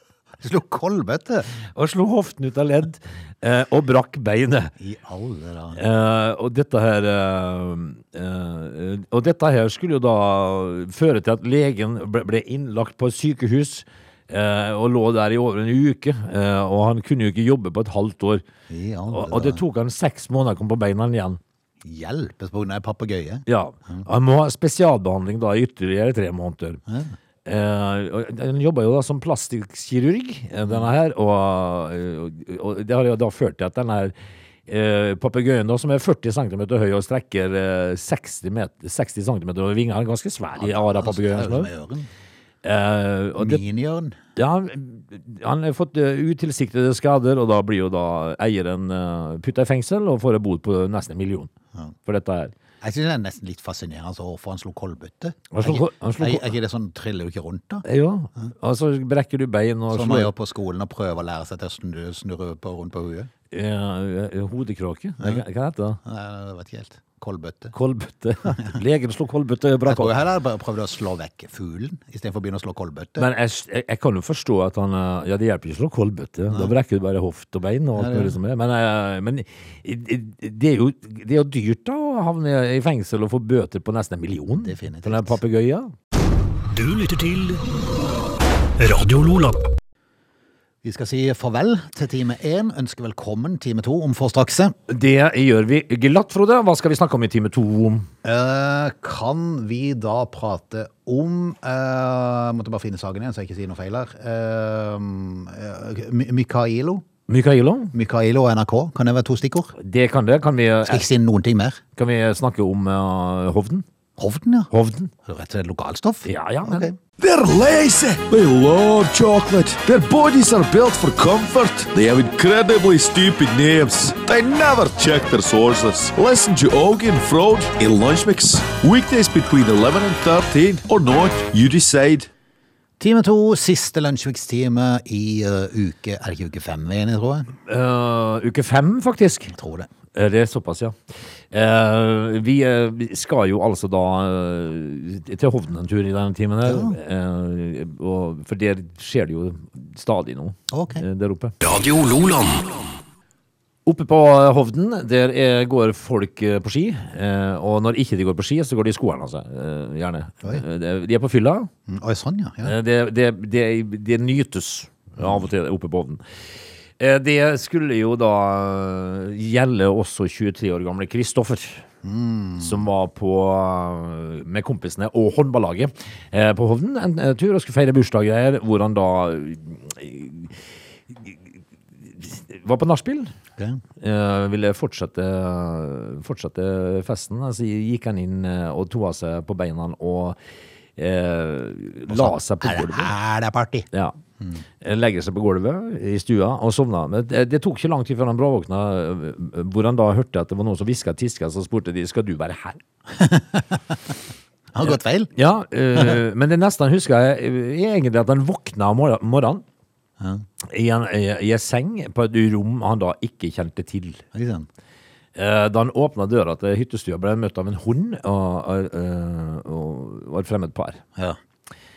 Slo kolbøtte. Og slo hoften ut av ledd eh, og brakk beinet. I alle dager. Eh, og dette her eh, eh, Og dette her skulle jo da føre til at legen ble, ble innlagt på et sykehus eh, og lå der i over en uke. eh, og han kunne jo ikke jobbe på et halvt år. I alle Og, dager. og det tok han seks måneder å komme på beina igjen. Hjelpes på grunn av en papegøye. Ja. Han må ha spesialbehandling da i ytterligere tre måneder. Eh, og han jobba jo da som plastikkirurg, eh, denne her, og, eh, og det har jo da ført til at denne her eh, papegøyen, da, som er 40 cm høy og strekker eh, 60, meter, 60 cm over vingene, er ganske svær i altså, ara-papegøyen. Eh, det, Miniørn. ja, han- han har fått eh, utilsiktede skader, og da blir jo da eieren eh, putta i fengsel og får en bot på nesten en million for dette her. Jeg synes det er nesten litt fascinerende altså, hvorfor han slo kolbøtte. Han slo Er kol- ikke- han slo er, kol- er ikke det sånn, triller du ikke rundt da? Ja, og så brekker du bein og Som man gjør på skolen og prøver å lære seg til å snu- snurre på, rundt på hodet. Ja, ja, hodekråke? Nei, Hva hva heter det? Nei, Jeg vet ikke helt. Kolbøtte. Kolbøtte. Legen slo kolbøtte og Jeg brakk tror opp. heller jeg bare prøvde å slå vekk fuglen, i stedet for å begynne å slå kolbøtte. Men jeg, jeg, jeg kan jo forstå at han eh, Ja, det hjelper ikke å slå kolbøtte. Da brekker du bare hoft og bein og alt mulig som er. Men, eh, men i- i- det er, jo, det er jo dyrt, da, å havne i fengsel og få bøter på nesten en million Definitivt. for den papegøyen. Du lytter til Radio Lola. Vi skal si farvel til time 1, ønsker velkommen time 2 om for strakse. Det gjør vi glatt, Frode. Hva skal vi snakke om i time to? Eh, kan vi da prate om eh, Jeg måtte bare finne saken igjen, så jeg ikke sier noe feil her. Eh, eh, Mi- Mikaelo. Mikaelo? Mikaelo og NRK, kan det være to stikkord? Det kan det. Kan vi, eh, Skal ikke si noen ting mer. kan vi snakke om eh, Hovden? Hovden, ja. Hovden? Rett og slett lokalstoff? Ja, ja, men Ok. They're lazy. They love chocolate. Their bodies are built for comfort. They have incredibly stupid names. They never check their sources. Listen to Augie and Frode in Lunch Mix. Weekdays between 11 and 13 or not, you decide. Time to, siste lunsjvikstime i eh, uke Er det ikke uke fem vi er inne i, tror jeg? eh, uke fem, faktisk. Jeg tror det. Eh, Det er såpass, ja. Eh, vi eh, vi skal jo altså da eh, til Hovden en tur i denne timen her. Eh, og, for der skjer det jo stadig noe Ok. eh, der oppe. Radio Loland. Oppe på eh, Hovden, der er, går folk eh, på ski. eh, og når ikke de går på ski, så går de i skoene, altså. eh, gjerne. Oi. Eh, det- de er på fylla. Mm, Oi, sånn, ja. ja. Eh, Det, det, det, det nytes av og til oppe på ovnen. Eh, Det skulle jo da eh, gjelde også 23 år gamle Kristoffer. Som var på, eh, med kompisene og håndballaget eh, på Hovden en eh, tur og skulle feire bursdag der, hvor han da eh, var på nachspiel. Ok. Eh, ville fortsette, fortsette festen. Altså, gikk han inn eh, og toa seg på beina og eh, la seg på Er det, gulvet. er det party? Ja. Eh, Legger seg på gulvet i stua og sovna. Men det, det tok ikke lang tid før han bråvåkna, eh, hvor han da hørte at det var noen som hviska tiska, så spurte de skal du være her. Har gått feil? Ja, eh, men det neste han husker er eh, er egentlig at han våkna om morgen- morgenen i en, i, i en seng på et rom han da ikke kjente til. Ikke sant? Eh, Eh, Da han åpna døra til hyttestua, ble han møtt av en hund og, eh, og var et fremmed par. Ja.